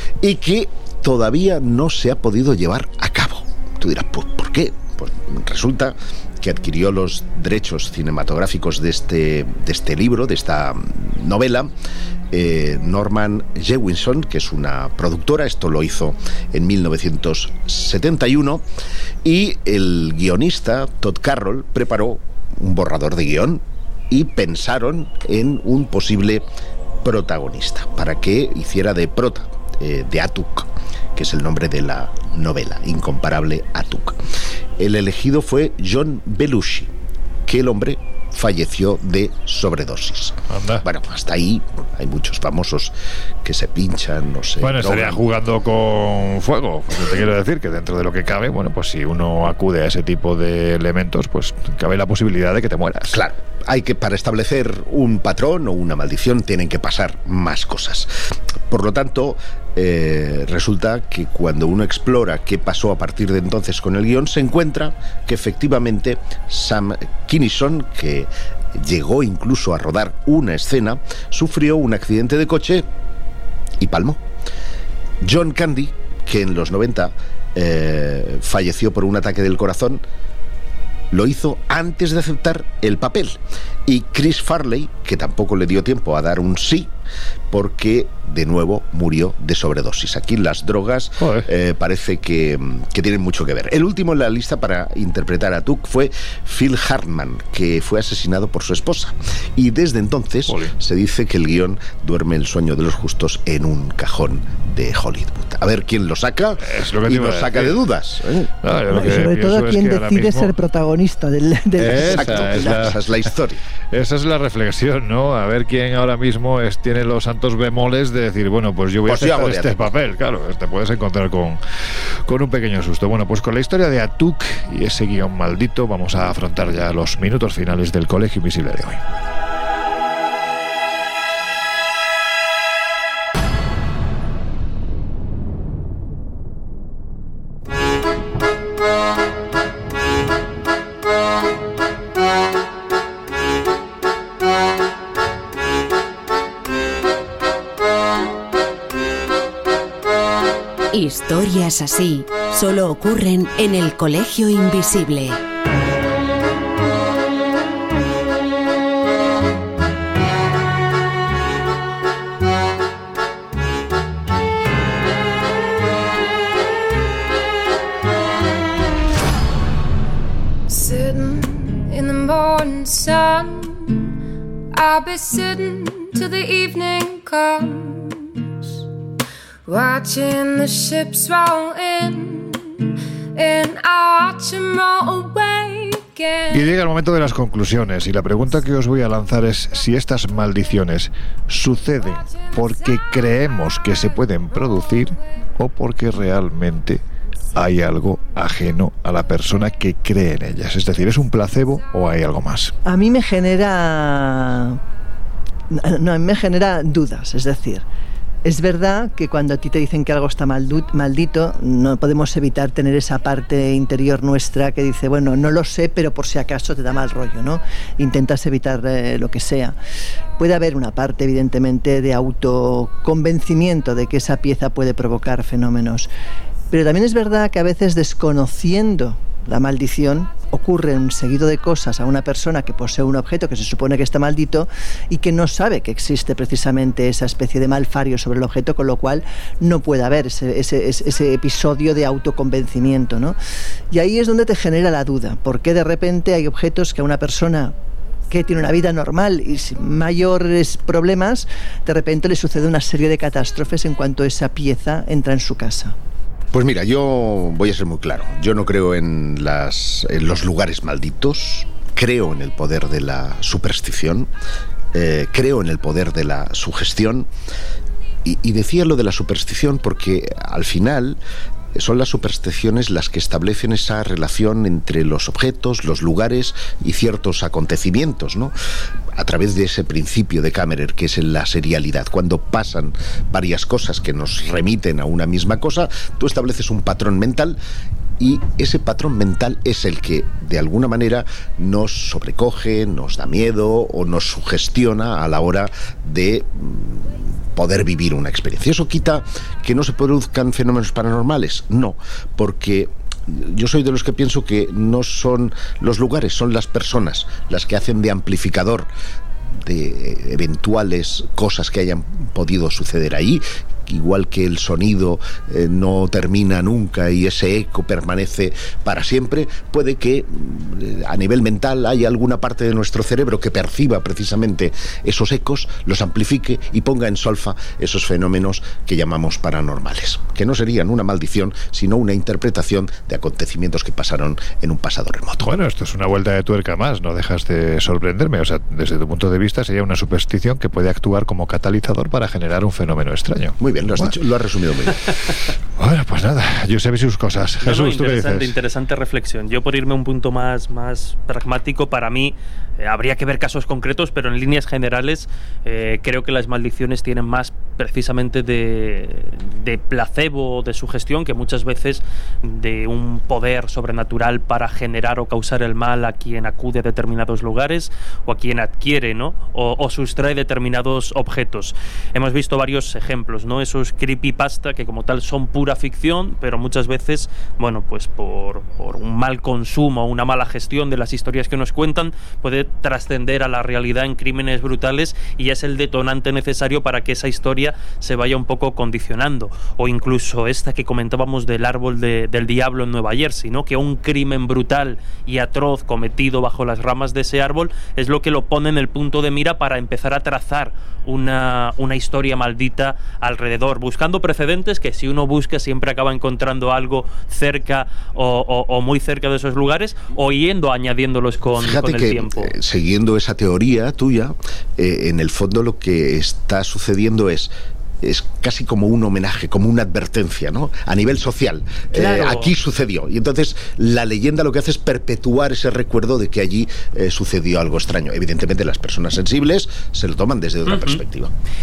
Y que todavía no se ha podido llevar a cabo. Tú dirás, ¿por qué? Pues resulta que adquirió los derechos cinematográficos de este, de este libro, de esta novela, eh, Norman Jewinson, que es una productora, esto lo hizo en 1971, y el guionista Todd Carroll preparó un borrador de guion y pensaron en un posible protagonista para que hiciera de prota, eh, de Atuk, que es el nombre de la novela, incomparable Atuk. El elegido fue John Belushi, que el hombre falleció de sobredosis. Bueno, hasta ahí hay muchos famosos que se pinchan, no sé. Bueno, estaría jugando con fuego. Pues te quiero decir que dentro de lo que cabe, bueno, pues si uno acude a ese tipo de elementos, pues cabe la posibilidad de que te mueras. Claro hay que, para establecer un patrón o una maldición, tienen que pasar más cosas. Por lo tanto, eh, resulta que cuando uno explora qué pasó a partir de entonces con el guion, se encuentra que efectivamente Sam Kinison, que llegó incluso a rodar una escena, sufrió un accidente de coche y palmó. John Candy, que en los 90 eh, falleció por un ataque del corazón, lo hizo antes de aceptar el papel. Y Chris Farley, que tampoco le dio tiempo a dar un sí, porque de nuevo murió de sobredosis. Aquí las drogas eh, parece que, tienen mucho que ver. El último en la lista para interpretar a Tuck fue Phil Hartman, que fue asesinado por su esposa. Y desde entonces se dice que el guion duerme el sueño de los justos en un cajón de Hollywood. A ver quién lo saca y nos saca de dudas. ¿eh? sobre todo quién decide ser protagonista del, Exacto, esa es la historia. Esa es la reflexión, ¿no? A ver quién ahora mismo es, tiene los santos bemoles de decir, bueno, pues yo voy a pues hacer este papel. Claro, te puedes encontrar con, con un pequeño susto. Bueno, pues con la historia de Atuk y ese guion maldito vamos a afrontar ya los minutos finales del Colegio Invisible de hoy. Historias así solo ocurren en el Colegio Invisible. Sitting in the morning sun, I'll be sitting till the evening comes watching the ships roll in, and I watch them roll away. Y llega el momento de las conclusiones y la pregunta que os voy a lanzar es si estas maldiciones suceden porque creemos que se pueden producir o porque realmente hay algo ajeno a la persona que cree en ellas. Es decir, ¿es un placebo o hay algo más? A mí me genera... No, a mí me genera dudas, es decir, es verdad que cuando a ti te dicen que algo está maldito, no podemos evitar tener esa parte interior nuestra que dice, bueno, no lo sé, pero por si acaso te da mal rollo, ¿no? Intentas evitar eh, lo que sea. Puede haber una parte, evidentemente, de autoconvencimiento de que esa pieza puede provocar fenómenos. Pero también es verdad que a veces desconociendo la maldición ocurre un seguido de cosas a una persona que posee un objeto que se supone que está maldito y que no sabe que existe precisamente esa especie de malfario sobre el objeto, con lo cual no puede haber ese, episodio de autoconvencimiento. ¿no? Y ahí es donde te genera la duda, porque de repente hay objetos que a una persona que tiene una vida normal y sin mayores problemas, de repente le sucede una serie de catástrofes en cuanto esa pieza entra en su casa. Pues mira, yo voy a ser muy claro. Yo no creo en, los lugares malditos. Creo en el poder de la superstición. Eh, creo en el poder de la sugestión. Y, y, decía lo de la superstición porque al final son las supersticiones las que establecen esa relación entre los objetos, los lugares y ciertos acontecimientos, ¿no? A través de ese principio de Kammerer, que es la serialidad. Cuando pasan varias cosas que nos remiten a una misma cosa, tú estableces un patrón mental y ese patrón mental es el que de alguna manera nos sobrecoge, nos da miedo o nos sugestiona a la hora de poder vivir una experiencia. ¿Eso quita que no se produzcan fenómenos paranormales? No, porque yo soy de los que pienso que no son los lugares, son las personas las que hacen de amplificador de eventuales cosas que hayan podido suceder ahí igual que el sonido eh, no termina nunca y ese eco permanece para siempre, puede que mm, a nivel mental haya alguna parte de nuestro cerebro que perciba precisamente esos ecos, los amplifique y ponga en solfa esos fenómenos que llamamos paranormales, que no serían una maldición, sino una interpretación de acontecimientos que pasaron en un pasado remoto. Bueno, esto es una vuelta de tuerca más, no dejas de sorprenderme, o sea, desde tu punto de vista sería una superstición que puede actuar como catalizador para generar un fenómeno extraño. Muy bien, lo has, lo has resumido muy bien. Bueno, pues nada, yo sé sus cosas. Jesús, ¿tú interesante, qué interesante reflexión. Yo por irme a un punto más, más pragmático, para mí eh, habría que ver casos concretos, pero en líneas generales eh, creo que las maldiciones tienen más precisamente de, de placebo, de sugestión, que muchas veces de un poder sobrenatural para generar o causar el mal a quien acude a determinados lugares o a quien adquiere ¿no? o, o sustrae determinados objetos. Hemos visto varios ejemplos, ¿no? esos creepypasta que como tal son pura ficción, pero muchas veces, bueno, pues por, por un mal consumo una mala gestión de las historias que nos cuentan, puede trascender a la realidad en crímenes brutales y es el detonante necesario para que esa historia se vaya un poco condicionando. O incluso esta que comentábamos del árbol del diablo en Nueva Jersey, ¿no? que un crimen brutal y atroz cometido bajo las ramas de ese árbol es lo que lo pone en el punto de mira para empezar a trazar una, una historia maldita alrededor, buscando precedentes que si uno busca siempre acaba encontrando algo cerca o, muy cerca de esos lugares o yendo añadiéndolos con, con el tiempo. Siguiendo esa teoría tuya, eh, en el fondo lo que está sucediendo es es casi como un homenaje, como una advertencia, ¿no? A nivel social. Eh, aquí sucedió. Y entonces la leyenda lo que hace es perpetuar ese recuerdo de que allí eh, sucedió algo extraño. Evidentemente las personas sensibles se lo toman desde otra perspectiva.